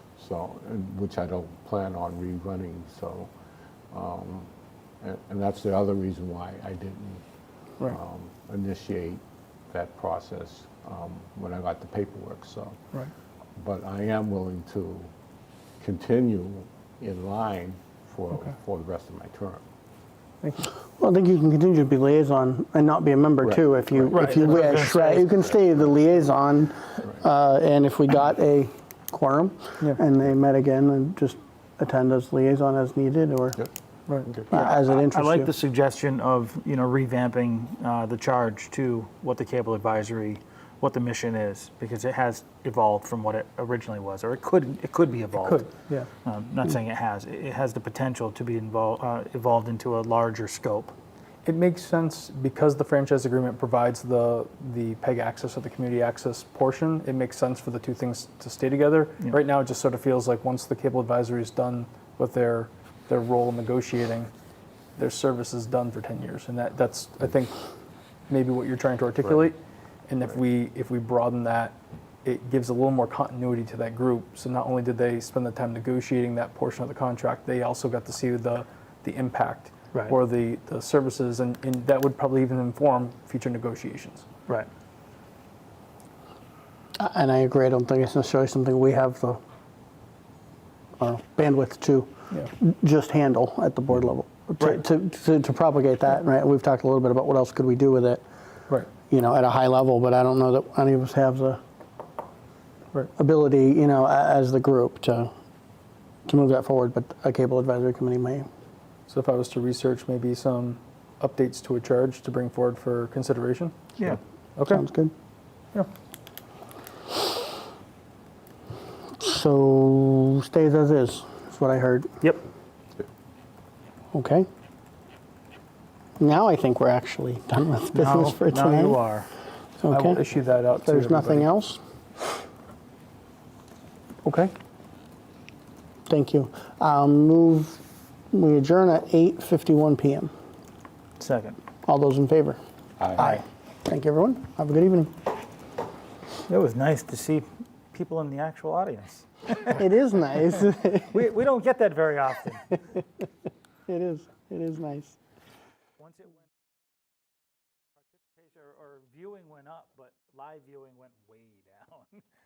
So, and which I don't plan on rerunning, so, um, and, and that's the other reason why I didn't Right. um, initiate that process um, when I got the paperwork, so. Right. But I am willing to continue in line for, Okay. for the rest of my term. Thank you. Well, I think you can continue to be liaison and not be a member Right. too, if you, Right. if you Right. I was wish, gonna right? say. You can stay the liaison, uh, and if we got a quorum, Yeah. and they met again, and just attend as liaison as needed, or Right. Okay. uh, as it I interests like the you. suggestion of, you know, revamping uh, the charge to what the cable advisory, what the mission is, because it has evolved from what it originally was, or it could, it could be evolved. Could, yeah. Um, Not saying it has, it it has the potential to be involved, evolved into a larger scope. It makes sense because the franchise agreement provides the, the PEG access or the community access portion. It makes sense for the two things to stay together. Yeah. Right now, it just sort of feels like once the cable advisory is done with their, their role in negotiating, their service is done for 10 years. And that, that's, I think, maybe what you're trying to articulate. And if we, if we broaden that, it gives a little more continuity to that group. So not only did they spend the time negotiating that portion of the contract, they also got to see the, the impact Right. or the, the services, and, and that would probably even inform future negotiations. Right. Uh, And I agree, I don't think it's necessarily something we have the uh, bandwidth to Yeah. just handle at the board level, to- to, to to propagate that, right? We've talked a little bit about what else could we do with it. Right. you know, at a high level, but I don't know that any of us have the Right. ability, you know, a- as the group to, to move that forward, but a cable advisory committee may. So if I was to research maybe some updates to a charge to bring forward for consideration. Yeah. Okay. Sounds good. Yeah. So stays as is, is what I heard. Yep. Okay. Now I think we're actually done with Now business for tonight. now you are. I will Okay. issue that out. to There's nothing everybody. else? Okay. Thank you. Um, move, we adjourn at 8:51 PM. Second. All those in favor? Aye. Thank you, everyone. Have a good evening. It was nice to see people in the actual audience. It is nice. It We, we don't get that very often. is. It is nice. Once it went, participation or- or viewing went up, but live viewing went way down.